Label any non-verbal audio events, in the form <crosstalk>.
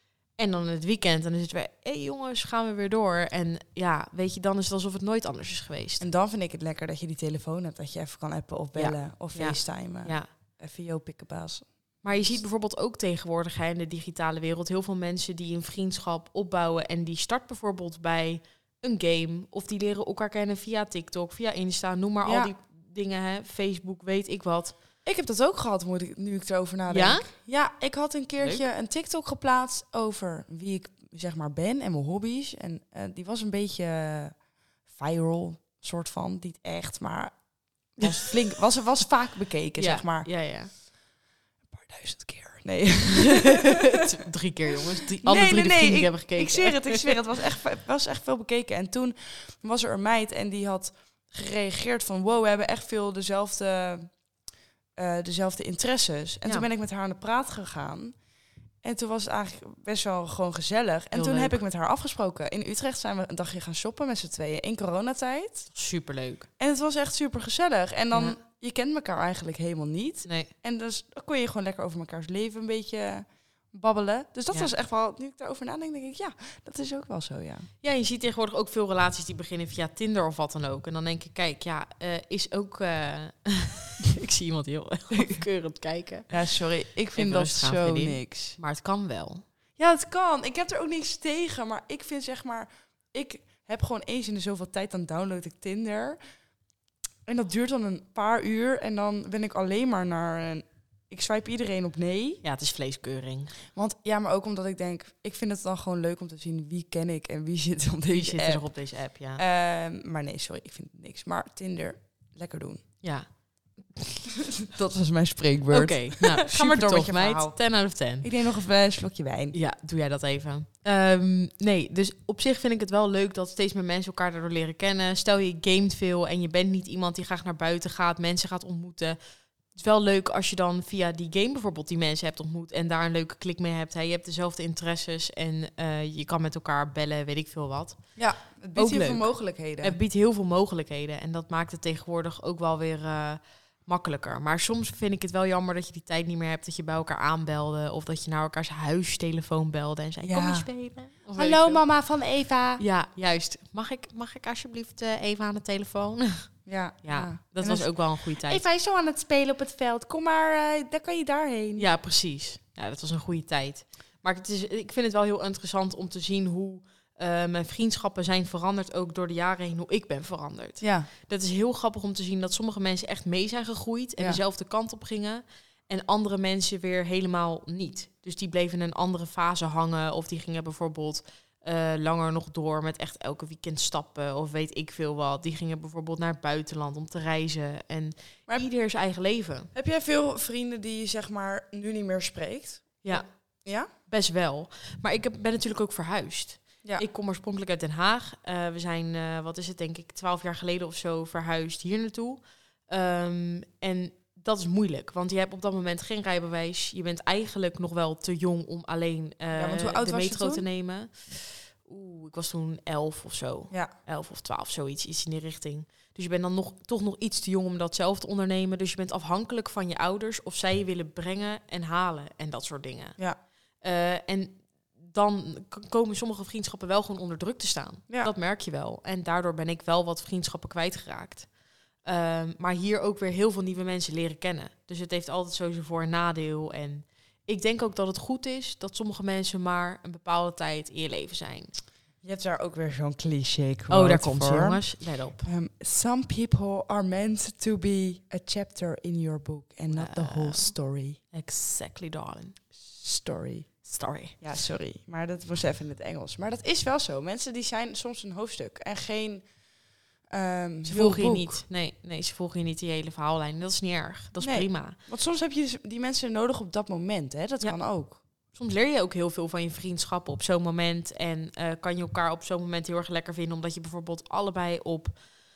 En dan het weekend, dan is het weer... Hé hey jongens, gaan we weer door. En ja, weet je, dan is het alsof het nooit anders is geweest. En dan vind ik het lekker dat je die telefoon hebt, dat je even kan appen of bellen of Ja. facetimen. Ja. Even yo pikkenbaas. Maar je ziet bijvoorbeeld ook tegenwoordig hè, in de digitale wereld heel veel mensen die een vriendschap opbouwen en die start bijvoorbeeld bij een game of die leren elkaar kennen via TikTok, via Insta, noem maar Ja. al die dingen, hè, Facebook, weet ik wat. Ik heb dat ook gehad, moet ik, nu ik erover nadenk. Ja? Ja, ik had een keertje een TikTok geplaatst over wie ik zeg maar ben en mijn hobby's. En eh, die was een beetje eh, viral, soort van. Niet echt, maar <laughs> was flink, was, was vaak bekeken, ja, zeg maar. Ja, ja. Een paar duizend keer. Nee. <laughs> drie keer jongens, drie, alle Nee, drie nee, de nee, vrienden die hebben gekeken. Ik zweer <laughs> het, ik zweer het. Het was echt, het was echt veel bekeken. En toen was er een meid en die had gereageerd van... wow, we hebben echt veel dezelfde, eh, dezelfde interesses. En Ja. toen ben ik met haar aan de praat gegaan. En toen was het eigenlijk best wel gewoon gezellig. En Heel toen heb leuk. ik met haar afgesproken. In Utrecht zijn we een dagje gaan shoppen met z'n tweeën in coronatijd. Superleuk. En het was echt super gezellig. En dan, Ja. je kent elkaar eigenlijk helemaal niet. Nee, En dus dan kon je gewoon lekker over mekaars leven een beetje babbelen. Dus dat Ja. was echt wel, nu ik daarover nadenk, denk ik, ja, dat is ook wel zo, ja. Ja, je ziet tegenwoordig ook veel relaties die beginnen via Tinder of wat dan ook. En dan denk ik, kijk, ja, eh, is ook... eh, <laughs> ik zie iemand heel keurend kijken. Ja, sorry, ik Even vind dat rustig aan, zo vriendin. niks. Maar het kan wel. Ja, het kan. Ik heb er ook niks tegen, maar ik vind zeg maar, ik heb gewoon eens in de zoveel tijd, dan download ik Tinder. En dat duurt dan een paar uur en dan ben ik alleen maar naar een... Ik swipe iedereen op nee. Ja, het is vleeskeuring. Want ja, maar ook omdat ik denk, ik vind het dan gewoon leuk om te zien wie ken ik en wie zit op deze Die Eh, zitten app. er op deze app, ja. Ehm, maar nee, sorry, ik vind het niks. Maar Tinder, lekker doen. ja. Dat was mijn spreekbeurt. Oké, <laughs> nou, ga maar door tof, met je meid. verhaal. 10 out of 10. Ik neem nog even een slokje wijn. Ja, doe jij dat even. Ehm, nee, dus op zich vind ik het wel leuk dat steeds meer mensen elkaar daardoor leren kennen. Stel je gamet veel en je bent niet iemand die graag naar buiten gaat, mensen gaat ontmoeten. Het is wel leuk als je dan via die game bijvoorbeeld die mensen hebt ontmoet en daar een leuke klik mee hebt. Hè. Je hebt dezelfde interesses en eh, je kan met elkaar bellen, weet ik veel wat. Het Ook biedt heel veel leuk. mogelijkheden. Het biedt heel veel mogelijkheden en dat maakt het tegenwoordig ook wel weer eh, makkelijker. Maar soms vind ik het wel jammer dat je die tijd niet meer hebt dat je bij elkaar aanbelde of dat je naar elkaars huistelefoon belde en zei: Ja. Kom je spelen? Of weet ik Hallo veel. mama van E- Eva. Ja, juist. Mag ik, mag ik alsjeblieft eh, even aan de telefoon? <laughs> Ja, Ja, dat was ook wel een goede tijd. Eva is zo aan het spelen op het veld. Kom maar, eh, daar kan je daarheen. Ja, precies. Ja, dat was een goede tijd. Maar het is, ik vind het wel heel interessant om te zien hoe eh, mijn vriendschappen zijn veranderd, ook door de jaren heen, hoe ik ben veranderd. ja. Dat is heel grappig om te zien dat sommige mensen echt mee zijn gegroeid en Ja. dezelfde kant op gingen. En andere mensen weer helemaal niet. Dus die bleven in een andere fase hangen. Of die gingen bijvoorbeeld eh, langer nog door met echt elke weekend stappen. Of weet ik veel wat. Die gingen bijvoorbeeld naar het buitenland om te reizen. En Maar- ieder zijn eigen leven. Heb jij veel vrienden die je zeg maar nu niet meer spreekt? Ja, Ja? best wel. Maar ik heb- ben natuurlijk ook verhuisd. Ja. Ik kom oorspronkelijk uit Den Haag. Eh, we zijn, eh, wat is het denk ik, twaalf jaar geleden of zo verhuisd hier naartoe. Ehm, en dat is moeilijk, want je hebt op dat moment geen rijbewijs. Je bent eigenlijk nog wel te jong om alleen eh, Ja, want hoe oud de was je metro te toen? nemen. Oeh, ik was toen elf of zo. Ja. Elf of twaalf, zoiets, iets in die richting. Dus je bent dan nog, toch nog iets te jong om dat zelf te ondernemen. Dus je bent afhankelijk van je ouders of zij je willen brengen en halen en dat soort dingen. Ja. Eh, en dan k- komen sommige vriendschappen wel gewoon onder druk te staan. Ja. Dat merk je wel. En daardoor ben ik wel wat vriendschappen kwijtgeraakt. Ehm, maar hier ook weer heel veel nieuwe mensen leren kennen. Dus het heeft altijd sowieso voor- en nadeel. En ik denk ook dat het goed is dat sommige mensen maar een bepaalde tijd in je leven zijn. Je hebt daar ook weer zo'n cliché Oh, daar komt ze, jongens. Let op. Ehm, some people are meant to be a chapter in your book and not the whole Wauw. story. Exactly, darling. Story. Sorry. Ja, sorry. Maar dat was even in het Engels. Maar dat is wel zo. Mensen die zijn soms een hoofdstuk en geen. ehm Ze heel volgen je boek. niet. Nee, nee, ze volgen je niet die hele verhaallijn. Dat is niet erg. Dat is Nee. prima. Want soms heb je dus die mensen nodig op dat moment. Hè? Dat Ja. kan ook. soms leer je ook heel veel van je vriendschappen op zo'n moment. En eh, kan je elkaar op zo'n moment heel erg lekker vinden. Omdat je bijvoorbeeld allebei op